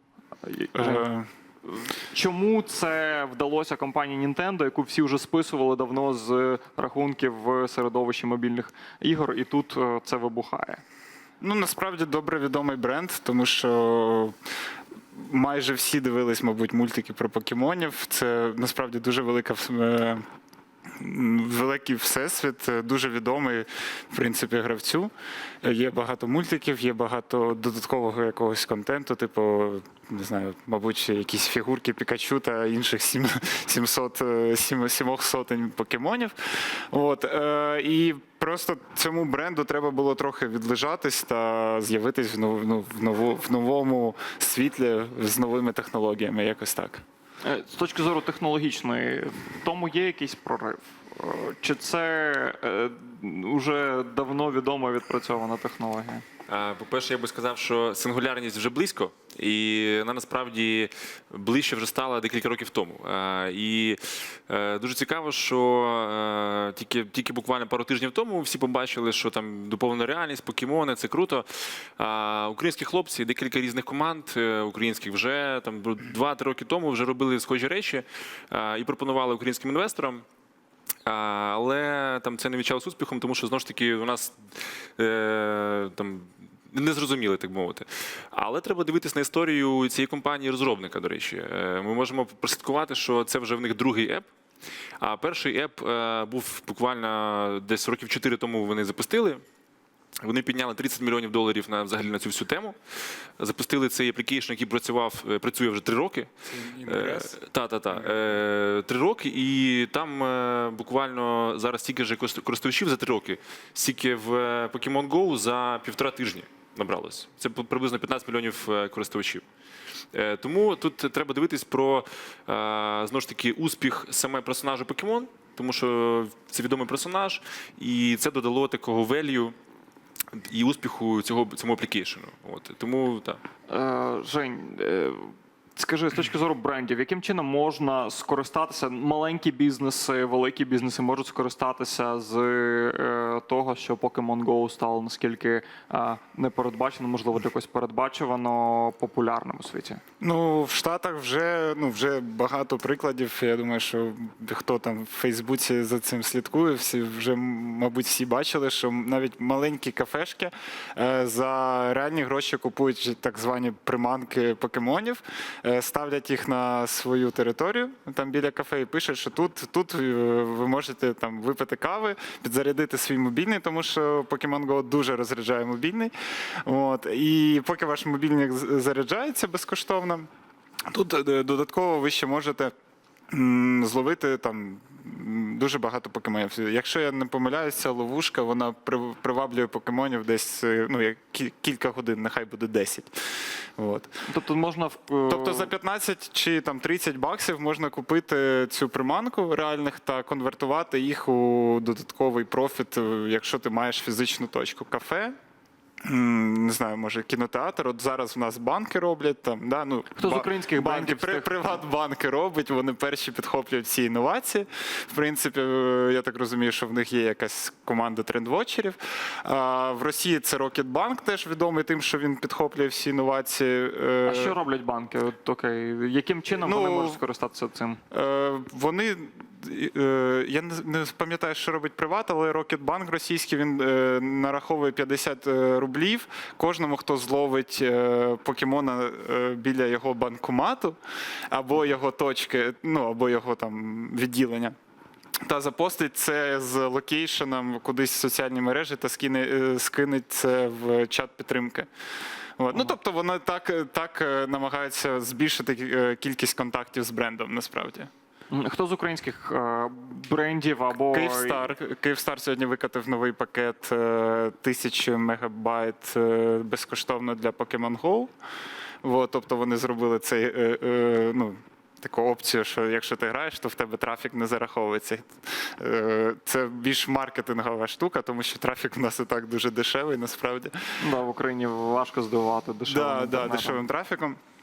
Е, Чому це вдалося компанії Nintendo, яку всі вже списували давно з рахунків в середовищі мобільних ігор, і тут е, це вибухає? Ну, насправді добре відомий бренд, тому що майже всі дивились, мабуть, мультики про покемонів. Це насправді дуже велика е, великий всесвіт, е, дуже відомий, в принципі, гравцю. Е, Є багато мультиків, є багато додаткового якогось контенту, типу, не знаю, мабуть, якісь фігурки Пікачу та інших сім- 700, е, сімох сотень покемонів. От, і просто цьому бренду треба було трохи відлежатись та з'явитись в, ну, нову, в новому світлі з новими технологіями, якось так. Е, З точки зору технологічної, в тому є якийсь прорив? Е, Чи це е, вже давно відома відпрацьована технологія? По-перше, я би сказав, що сингулярність вже близько, і вона насправді ближче вже стала декілька років тому. І е, дуже цікаво, що е, тільки, тільки буквально пару тижнів тому всі побачили, що там доповнена реальність, покемони, це круто. Українські хлопці, декілька різних команд е, українських вже там 2-3 роки тому вже робили схожі речі і пропонували українським інвесторам. Але там це не відчалось успіхом, тому що знову ж таки у нас е, там. Не зрозуміли, так мовити. Але треба дивитись на історію цієї компанії розробника, до речі. Е, Ми можемо прослідкувати, що це вже в них другий еп. А перший еп е, був буквально десь років 4 тому вони запустили. Вони підняли 30 мільйонів доларів на взагалі на цю всю тему. Запустили цей аплікейшн, який працював, е, працює вже три роки. Та, та, та. Е, Три роки, і там е, буквально зараз стільки ж користувачів за три роки, стільки в е, Pokemon Go за півтора тижні набралось. Це приблизно 15 мільйонів е, користувачів. Е, Тому тут треба дивитись про е, знову ж таки успіх саме персонажа Покемон, тому що це відомий персонаж, і це додало такого велью і успіху цього цьому аплікейшену. От тому так. Е, Жень, е, скажи з точки зору брендів, яким чином можна скористатися маленькі бізнеси, великі бізнеси можуть скористатися з е, того, що Pokemon Go стало наскільки е, непередбачено, можливо, якось передбачувано популярним у світі? Ну, в Штатах вже, ну, вже багато прикладів. Я думаю, що хто там в Фейсбуці за цим слідкує, всі вже, мабуть, всі бачили, що навіть маленькі кафешки е, за реальні гроші купують так звані приманки покемонів, е, ставлять їх на свою територію, там біля кафе, і пишуть, що тут, тут е, ви можете там випити кави, підзарядити свій мобільний, тому що Pokemon Go дуже розряджає мобільний. От, і поки ваш мобільник заряджається безкоштовно, тут е, додатково ви ще можете зловити там дуже багато покемонів. Якщо я не помиляюся, ловушка вона при- приваблює покемонів десь е, ну, кілька годин, нехай буде 10. От. Тобто можна в е, Тобто за 15 чи там 30 баксів можна купити цю приманку реальних та конвертувати їх у додатковий профіт, е, якщо ти маєш фізичну точку. Кафе. Не знаю, може кінотеатр. От зараз в нас банки роблять там. Да, ну, Хто з українських банків при. Приватбанки робить, вони перші підхоплюють ці інновації. В принципі, е, я так розумію, що в них є якась команда трендвотчерів. А в Росії це Рокетбанк, теж відомий тим, що він підхоплює всі інновації. Е, А що роблять банки? От, окей. Яким чином Ну, вони можуть скористатися цим? Е, Вони я не пам'ятаю, що робить приват, але Рокетбанк російський він е, нараховує 50 рублів кожному, хто зловить е, покемона е, біля його банкомату або його точки, ну або його там відділення. Та запостить це з локейшеном кудись в соціальні мережі та скине, е, скине це в чат підтримки. От. Ну, тобто вони так, так е, намагаються збільшити е, кількість контактів з брендом насправді. Хто з українських е, брендів або Київстар. Київстар сьогодні викатив новий пакет е, 1000 мегабайт е, безкоштовно для Pokemon Go. От, тобто вони зробили цей. ну, Таку опцію, що якщо ти граєш, то в тебе трафік не зараховується. Це більш маркетингова штука, тому що трафік у нас і так дуже дешевий, насправді. Да, в Україні важко здивувати дешевим Да, да, дешевим трафіком.